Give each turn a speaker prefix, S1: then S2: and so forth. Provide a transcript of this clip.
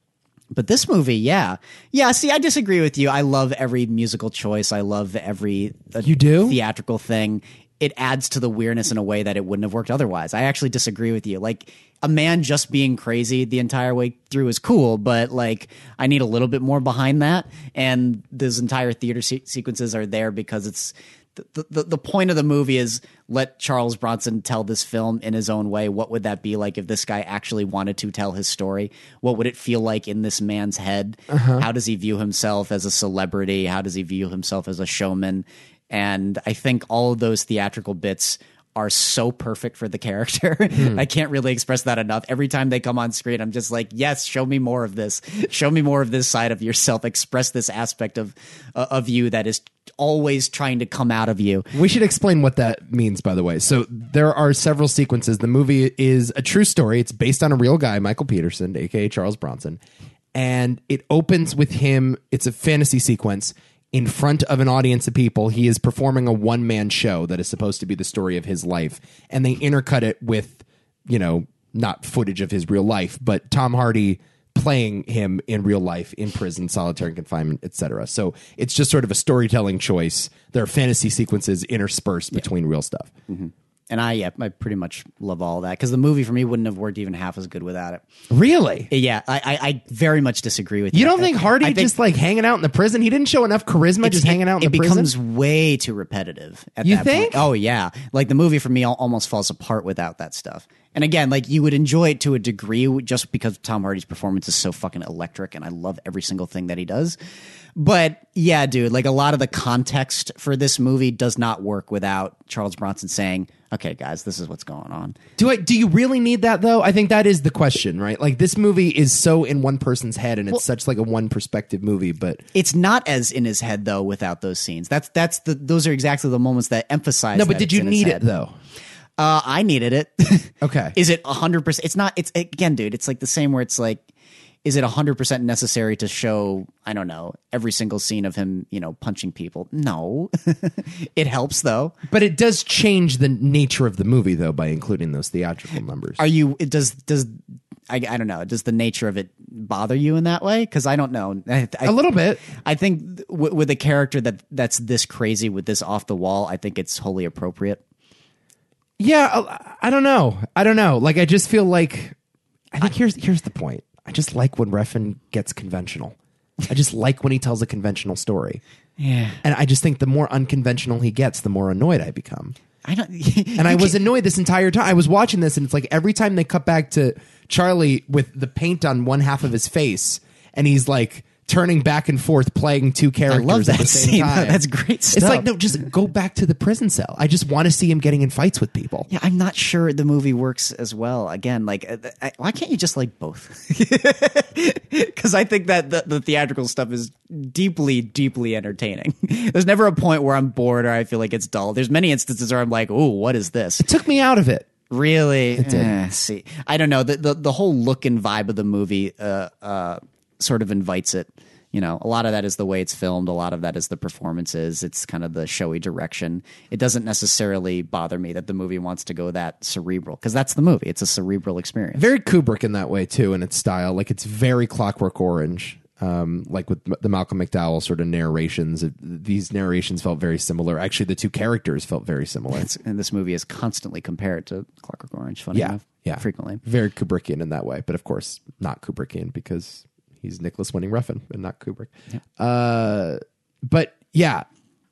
S1: But this movie, yeah, yeah. See, I disagree with you. I love every musical choice. I love every uh,
S2: You do?
S1: theatrical thing. It adds to the weirdness in a way that it wouldn't have worked otherwise. I actually disagree with you. Like a man just being crazy the entire way through is cool, but like I need a little bit more behind that. And those entire theater se- sequences are there because it's the, the the point of the movie is let Charles Bronson tell this film in his own way. What would that be like if this guy actually wanted to tell his story? What would it feel like in this man's head? How does he view himself as a celebrity? How does he view himself as a showman? And I think all of those theatrical bits are so perfect for the character.
S2: Hmm.
S1: I can't really express that enough. Every time they come on screen, I'm just like, yes, show me more of this. Show me more of this side of yourself. Express this aspect of uh, of you that is always trying to come out of you.
S2: We should explain what that means, by the way. So there are several sequences. The movie is a true story. It's based on a real guy, Michael Peterson, aka Charles Bronson, and it opens with him. It's a fantasy sequence in front of an audience of people. He is performing a one man show that is supposed to be the story of his life, and they intercut it with, you know, not footage of his real life, but Tom Hardy playing him in real life in prison solitary confinement etc so it's just sort of a storytelling choice there are fantasy sequences interspersed between real stuff
S1: And I, yeah, I pretty much love all that because the movie for me wouldn't have worked even half as good without it.
S2: really
S1: Yeah, I, I, I very much disagree with you.
S2: You don't
S1: I-
S2: think Hardy
S1: I think
S2: just like hanging out in the prison? He didn't show enough charisma just
S1: it-
S2: hanging out in
S1: it
S2: the
S1: becomes
S2: prison.
S1: way too repetitive. At
S2: You
S1: that
S2: think?
S1: Point. Oh yeah, like the movie for me al- almost falls apart without that stuff. And again, like you would enjoy it to a degree w- just because Tom Hardy's performance is so fucking electric, and I love every single thing that he does. But yeah, dude, like a lot of the context for this movie does not work without Charles Bronson saying, "Okay, guys, this is what's going on."
S2: Do I? Do you really need that though? I think that is the question, right? Like this movie is so in one person's head, and it's such like a one perspective movie. But
S1: It's not as in his head though without those scenes. That's that's the those are exactly the moments that emphasize.
S2: no, but
S1: that
S2: did
S1: it's
S2: you
S1: in his
S2: need
S1: head.
S2: it though?
S1: Uh, I needed it.
S2: Okay.
S1: Is it 100%? It's not, it's again, dude, it's like the same where it's like, is it 100% necessary to show, I don't know, every single scene of him, you know, punching people? No. it helps though.
S2: But it does change the nature of the movie though by including those theatrical numbers.
S1: Are you, it does, does, I, I don't know, does the nature of it bother you in that way? Cause I don't know. I, I,
S2: a little bit.
S1: I think th- w- with a character that that's this crazy with this off the wall, I think it's wholly appropriate.
S2: Yeah, I- I don't know. I don't know. Like I just feel like I think here's here's the point. I just like when Refn gets conventional. I just like when he tells a conventional story.
S1: Yeah.
S2: And I just think the more unconventional he gets, the more annoyed I become.
S1: I don't,
S2: And I was annoyed this entire time. I was watching this, and it's like every time they cut back to Charlie with the paint on one half of his face, and he's like turning back and forth, playing two characters
S1: love
S2: at the
S1: that
S2: same
S1: scene.
S2: time.
S1: That's great
S2: It's like
S1: stuff.
S2: no, just go back to the prison cell. I just want to see him getting in fights with people.
S1: Yeah, I'm not sure the movie works as well. Again, like, uh, I, why can't you just like both? Because I think that the, the theatrical stuff is deeply, deeply entertaining. There's never a point where I'm bored or I feel like it's dull. There's many instances where I'm like, "Ooh, what is this?"
S2: It took me out of it.
S1: Really?
S2: did.
S1: Eh, see, I don't know. The, the the whole look and vibe of the movie uh, uh, sort of invites it. You know, a lot of that is the way it's filmed. A lot of that is the performances. It's kind of the showy direction. It doesn't necessarily bother me that the movie wants to go that cerebral because that's the movie. It's a cerebral experience.
S2: very Kubrick in that way too, in its style. Like it's very Clockwork Orange, um, like with the Malcolm McDowell sort of narrations. It- These narrations felt very similar. Actually, the two characters felt very similar.
S1: It's- and this movie is constantly compared to Clockwork Orange. Funny
S2: Yeah,
S1: enough,
S2: yeah,
S1: frequently.
S2: very Kubrickian in that way, but of course not Kubrickian because he's Nicholas Winning Refn and not Kubrick. Uh, but yeah,